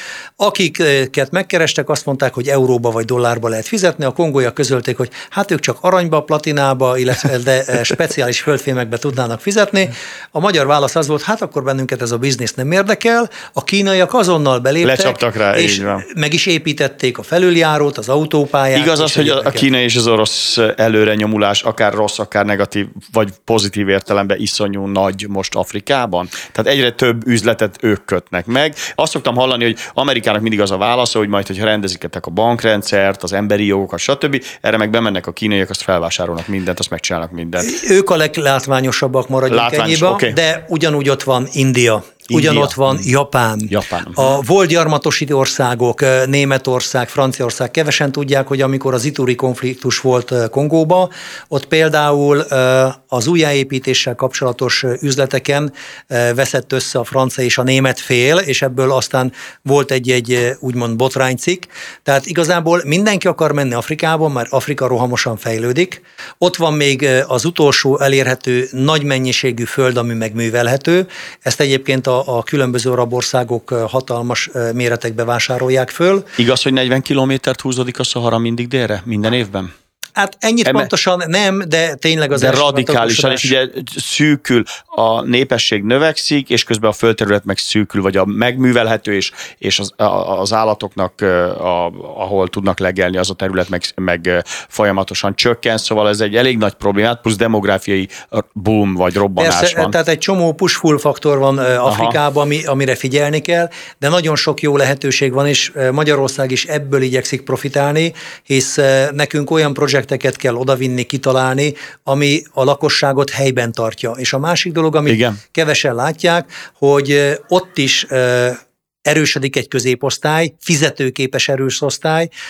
Akiket megkerestek, azt mondták, hogy euróba vagy dollárba lehet fizetni, a kongóiak közölték, hogy hát ők csak aranyba, platinába, illetve de eh, speciális földfémekbe tudnának fizetni. A magyar válasz az volt, hát akkor bennünket ez a biznisz nem érdekel. A kínaiak azonnal beléptek, Lecsaptak rá, és így van. meg is építették a felüljárót, az autópályát. Igaz az, hogy a kínai és az orosz előre nyomulás, akár rossz, akár negatív, vagy pozitív értelemben iszonyú nagy most Afrikában? Tehát egyre több üzletet ők kötnek meg. Azt szoktam hallani, hogy Amerikában Amerikának mindig az a válasza, hogy majd, hogyha rendeziketek a bankrendszert, az emberi jogokat, stb., erre meg bemennek a kínaiak, azt felvásárolnak mindent, azt megcsinálnak mindent. Ők a leglátványosabbak maradjunk Látványos, ennyibe, okay. de ugyanúgy ott van India, Ugyanott van Japán. Japán. A volt gyarmatosító országok, Németország, Franciaország kevesen tudják, hogy amikor az ituri konfliktus volt Kongóba, ott például az újjáépítéssel kapcsolatos üzleteken veszett össze a francia és a német fél, és ebből aztán volt egy-egy úgymond botránycik. Tehát igazából mindenki akar menni Afrikába, mert Afrika rohamosan fejlődik. Ott van még az utolsó elérhető nagy mennyiségű föld, ami megművelhető. Ezt egyébként a a, a különböző arab országok hatalmas méretekbe vásárolják föl. Igaz, hogy 40 kilométert húzódik a Szahara mindig délre, minden évben? Hát ennyit Eme, pontosan nem, de tényleg az De radikálisan, és ugye szűkül, a népesség növekszik, és közben a földterület meg szűkül, vagy a megművelhető, és, és az, az állatoknak, a, ahol tudnak legelni, az a terület meg, meg folyamatosan csökken, szóval ez egy elég nagy problémát, plusz demográfiai boom vagy robbanás Persze, van. Tehát egy csomó push-pull faktor van Afrikában, ami, amire figyelni kell, de nagyon sok jó lehetőség van, és Magyarország is ebből igyekszik profitálni, hisz nekünk olyan projekt projekteket kell odavinni, kitalálni, ami a lakosságot helyben tartja. És a másik dolog, amit Igen. kevesen látják, hogy ott is erősödik egy középosztály, fizetőképes erős osztály,